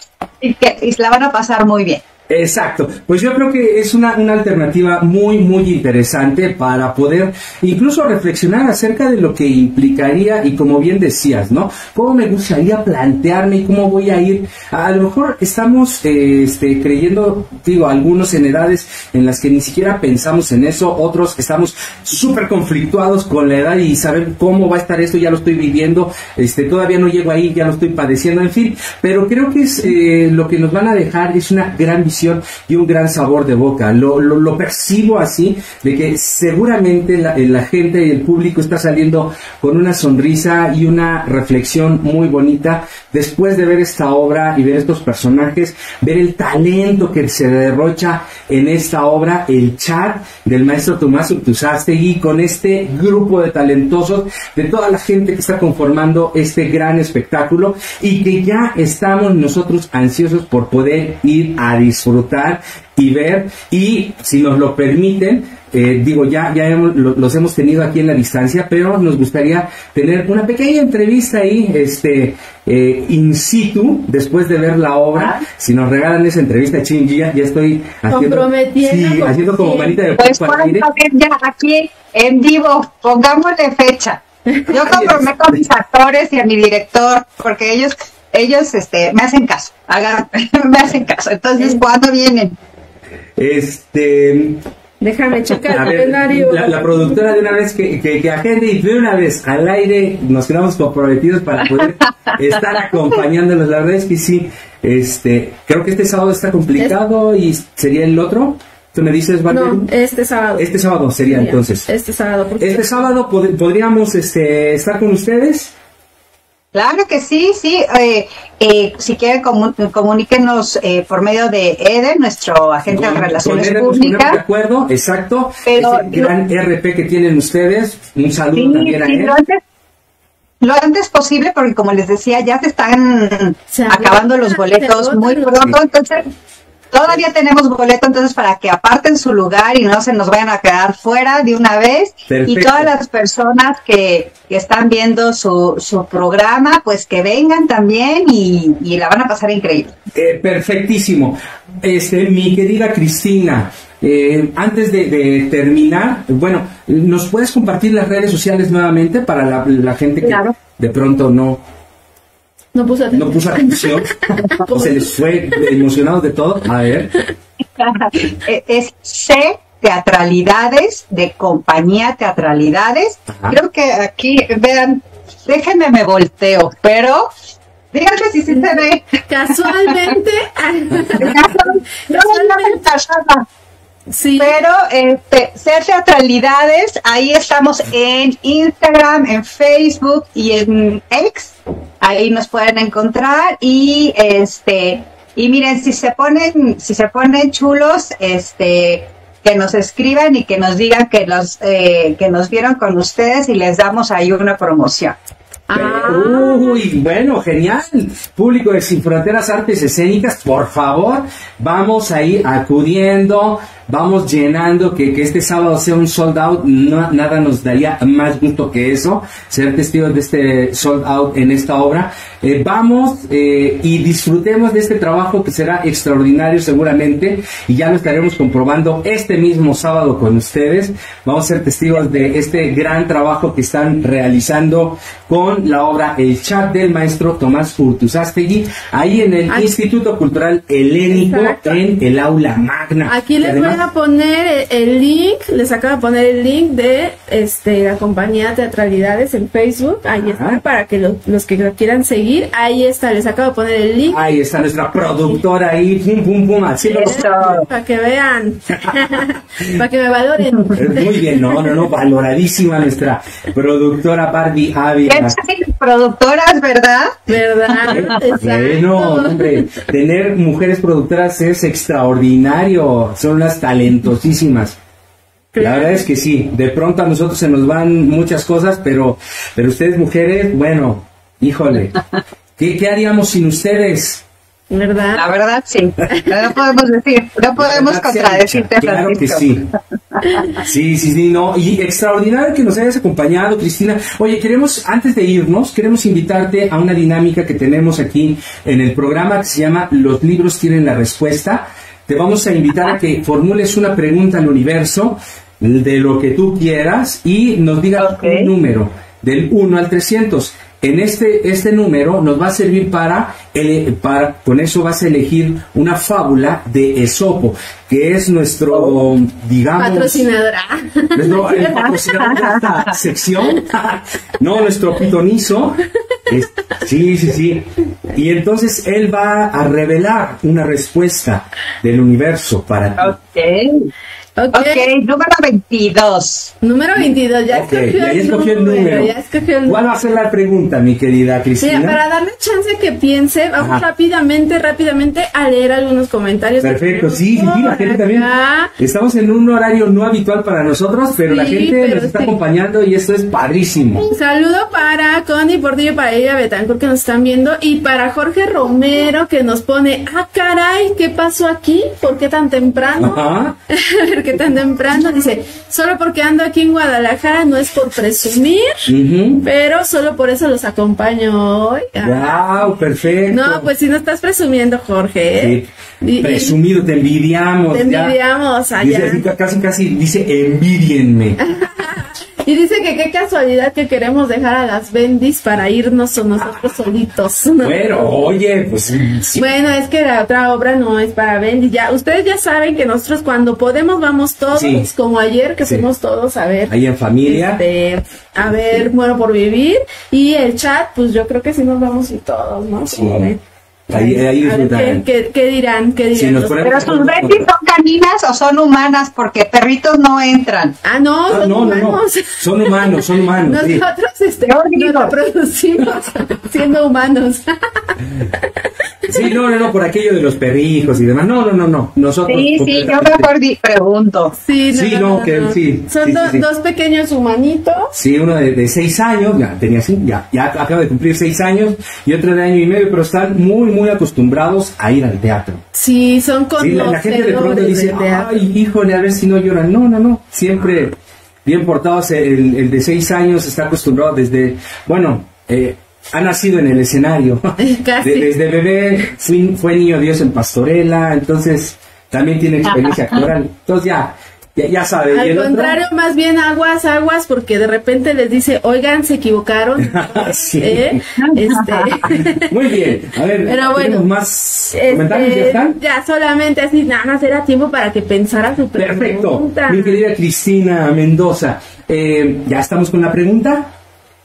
y que la van a pasar muy bien. Exacto, pues yo creo que es una, una, alternativa muy, muy interesante para poder incluso reflexionar acerca de lo que implicaría y como bien decías, ¿no? ¿Cómo me gustaría plantearme y cómo voy a ir? A, lo mejor estamos eh, este, creyendo, digo, algunos en edades en las que ni siquiera pensamos en eso, otros estamos súper conflictuados con la edad y saber cómo va a estar esto, ya lo estoy viviendo, este, todavía no llego ahí, ya lo estoy padeciendo, en fin, pero creo que es eh, lo que nos van a dejar es una gran visión y un gran sabor de boca. Lo, lo, percibo así, de que seguramente la, la, gente y el público está saliendo con una sonrisa y una reflexión muy bonita después de ver esta obra y ver estos personajes, ver el talento que se derrocha en esta obra, el chat del maestro Tomás y con este grupo de talentosos, de toda la gente que está conformando este gran espectáculo y que ya estamos nosotros ansiosos por poder ir a disfrutar disfrutar y ver y si nos lo permiten, eh, digo, ya, ya los hemos tenido aquí en la distancia, pero nos gustaría tener una pequeña entrevista ahí, este, eh, in situ, después de ver la obra. Ah. Si nos regalan esa entrevista, Chingy, ya, estoy haciendo, sí, haciendo como manita de pues, ya aquí en vivo, pongámosle fecha. Yo comprometo a mis actores y a mi director, porque ellos ellos este, me hacen caso, hagan, me hacen caso. Entonces, ¿cuándo vienen? Este. Déjame checar el calendario. La, productora de una vez que, que, que agende y de una vez al aire nos quedamos comprometidos para poder estar acompañándolos. La verdad es que sí, este, creo que este sábado está complicado y sería el otro. ¿Tú me dices, Valeria? No, este sábado. Este sábado sería, entonces. Este sábado. Este sábado podríamos este, estar con ustedes. Claro que sí, sí. Eh, eh, si quieren, comuníquenos eh, por medio de EDE, nuestro agente de relaciones públicas. De acuerdo, exacto. Pero, Ese gran RP que tienen ustedes. Un saludo también a él. Lo antes, lo antes posible, porque como les decía, ya se están acabando los boletos muy pronto. Entonces, Todavía tenemos boleto, entonces para que aparten su lugar y no se nos vayan a quedar fuera de una vez. Y todas las personas que, están viendo su, su, programa, pues que vengan también y, la van a pasar increíble. Eh, perfectísimo. Este, mi querida Cristina, eh, antes de, terminar, bueno, ¿nos puedes compartir las redes sociales nuevamente para la, gente que de pronto no, no puso atención. No puso atención. o se les fue emocionado de todo. A ver. es C Teatralidades de compañía Teatralidades. Creo que aquí, vean, déjenme me volteo, pero díganme si sí se ve. Casualmente. Casualmente. Sí. Pero este, ser teatralidades, ahí estamos en Instagram, en Facebook y en X. Ahí nos pueden encontrar y este y miren si se ponen si se ponen chulos este que nos escriban y que nos digan que los eh, que nos vieron con ustedes y les damos ahí una promoción. Ah. Uy, bueno, genial. Público de Sin Fronteras Artes Escénicas, por favor, vamos a ir acudiendo vamos llenando, que, que este sábado sea un sold out, no, nada nos daría más gusto que eso, ser testigos de este sold out en esta obra. Eh, vamos eh, y disfrutemos de este trabajo que será extraordinario seguramente y ya lo estaremos comprobando este mismo sábado con ustedes. Vamos a ser testigos de este gran trabajo que están realizando con la obra El chat del maestro Tomás Urtuzastegui, ahí en el Instituto Cultural Helénico en el aula magna. Aquí les voy a poner el link, les acabo de poner el link de este la compañía Teatralidades en Facebook, ahí está, para que los que lo quieran seguir Ahí está, les acabo de poner el link. Ahí está nuestra productora ahí, pum, pum, pum, así Para que vean, para que me valoren. Muy bien, no, no, no, valoradísima nuestra productora Barbie Ávila. Productoras, ¿verdad? ¿Verdad? Bueno, hombre, tener mujeres productoras es extraordinario, son las talentosísimas. La verdad es que sí, de pronto a nosotros se nos van muchas cosas, pero, pero ustedes mujeres, bueno, Híjole, ¿qué, haríamos sin ustedes? ¿Verdad? La verdad, sí. No podemos decir, no podemos contradecirte. Claro que sí. Sí, sí, sí, no. Y extraordinario que nos hayas acompañado, Cristina. Oye, queremos, antes de irnos, queremos invitarte a una dinámica que tenemos aquí en el programa que se llama Los libros tienen la respuesta. Te vamos a invitar a que formules una pregunta al universo de lo que tú quieras y nos digas un número del 1 al 300. En este, este número nos va a servir para, para, con eso vas a elegir una fábula de Esopo, que es nuestro, digamos... Patrocinadora. Nuestro, el patrocinador de esta sección. no, nuestro pitonizo. sí, sí, sí. Y entonces él va a revelar una respuesta del universo para ti. Okay. Ok, número 22. Número 22, ya escogió, ya escogió el número. Ya escogió el ¿Cuál va a ser la pregunta, mi querida Cristina? Mira, para darle chance que piense, vamos rápidamente, rápidamente a leer algunos comentarios. Perfecto, sí, sí, la gente también. Estamos en un horario no habitual para nosotros, pero la gente nos está acompañando y esto es padrísimo. Un saludo para Connie Portillo, para ella Betancourt que nos están viendo y para Jorge Romero que nos pone, ah, caray, ¿qué pasó aquí? ¿Por qué tan temprano? Ajá. que tan temprano. Dice, solo porque ando aquí en Guadalajara no es por presumir, pero solo por eso los acompaño hoy. Wow, perfecto. No, pues si no estás presumiendo, Jorge. ¿eh? Presumido, te envidiamos. Te envidiamos allá. Dice, casi, casi dice, envidienme. Y dice que qué casualidad que queremos dejar a las bendis para irnos nosotros solitos. Bueno, oye, pues. Bueno, es que la otra obra no es para bendis. Ya, ustedes ya saben que nosotros cuando podemos vamos todos, como ayer que fuimos todos a ver. Ahí en familia. Este, a ver, bueno, por vivir. Y el chat, pues yo creo que sí nos vamos y todos, ¿no? Sí. Ahí, ahí ¿qué, qué, dirán? ¿Qué dirán? Pero sus bendis son caninas o son humanas porque perritos no entran. Ah, no, ah, son no, humanos. No, Son humanos, son humanos. Nosotros este, nos reproducimos siendo humanos. Sí, no, no, no, por aquello de los perrijos y demás. No, no, no, no. Nosotros. Sí, sí, yo mejor pregunto. Sí, no, sí, no, que sí. Son dos pequeños humanitos. Sí, uno de, de, seis años, ya tenía así, ya, ya acaba de cumplir seis años, y otro de año y medio, pero están muy, muy acostumbrados a ir al teatro. Sí, son con sí, la, gente de pronto dice, ay, híjole, a ver si no lloran. No, no, no, siempre bien portados. El, el de seis años está acostumbrado desde, bueno, eh, ha nacido en el escenario. desde bebé fue, niño Dios en pastorela, entonces también tiene experiencia actoral. Entonces ya, ya, ya sabe. Al contrario, más bien aguas, aguas, porque de repente les dice, oigan, se equivocaron. ¿Eh? Este... Muy bien. A ver, Pero bueno, más este, comentarios? ¿Ya están? Ya, solamente así, nada más era tiempo para que pensara su pregunta. Perfecto. Mi querida Cristina Mendoza, eh, ¿ya estamos con la pregunta?